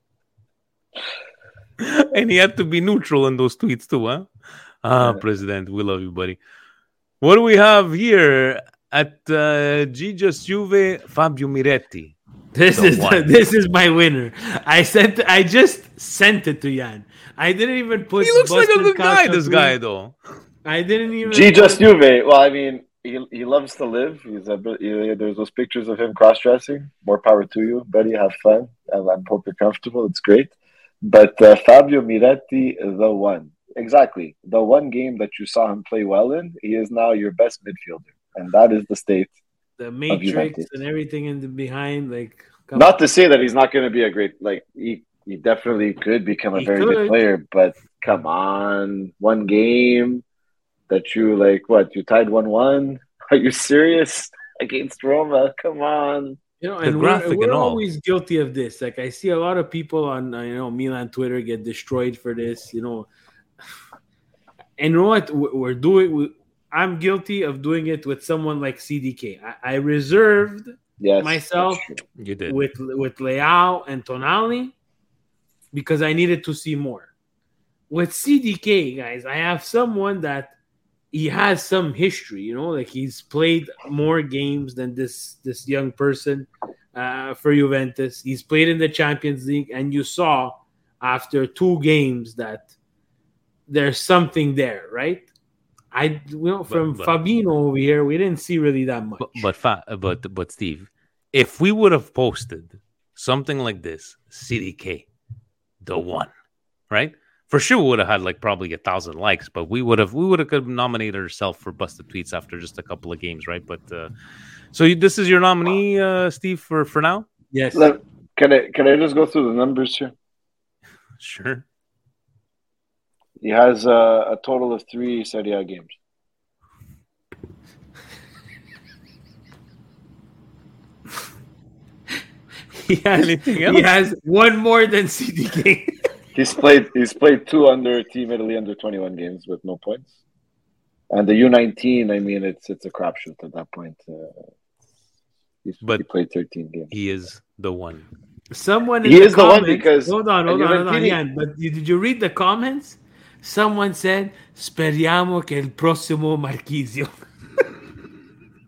and he had to be neutral in those tweets too, huh? Ah, President, we love you, buddy. What do we have here at uh, Gigius Juve? Fabio Miretti. This The is one. this is my winner. I sent. I just sent it to Jan. I didn't even put. He looks like a good guy. This tweet. guy, though. I didn't even. G just Juve. Well, I mean, he, he loves to live. He's a bit. he- there's those pictures of him cross dressing. More power to you, buddy. Have fun. I, I hope you're comfortable. It's great. But uh, Fabio Miretti, the one, exactly the one game that you saw him play well in. He is now your best midfielder, and that is the state. the matrix and everything in the behind. Like, Not to say that he's not going to be a great. Like he, he definitely could become a He very could. good player. But come on, one game that you like. What you tied one one? Are you serious against Roma? Come on. You know, The and graphic we're, we're and all. always guilty of this. Like I see a lot of people on uh, you know Milan Twitter get destroyed for this. You know, and you know what We- we're doing? We, I'm guilty of doing it with someone like CDK. I, I reserved Yes, myself. You did. with with Leao and Tonali because I needed to see more. With CDK, guys, I have someone that he has some history, you know, like he's played more games than this this young person uh, for Juventus. He's played in the Champions League, and you saw after two games that there's something there, right? I you know from but- Fabino over here, we didn't see really that much. But but but but Steve, if we would have posted something like this, CDK, the one, right? For sure, we would have had like probably a thousand likes, but we would have we would have nominated ourselves for busted tweets after just a couple of games, right? But uh, so you, this is your nominee, uh, Steve, for for now. yes, Let- Can I can I just go through the numbers here? Sure. He has uh, a total of three Serie A games. he has Anything he has one more than CDK. He's played he's played two under Team Italy under twenty one games with no points. And the U nineteen, I mean, it's it's a crapshoot at that point. Uh, he's, But- he played thirteen games. He is the one. Someone in He the is the one because- hold on, hold on, hold on, Juventini- Ian, But did you read the comments? Someone said, "Speriamo che il prossimo Marchisio."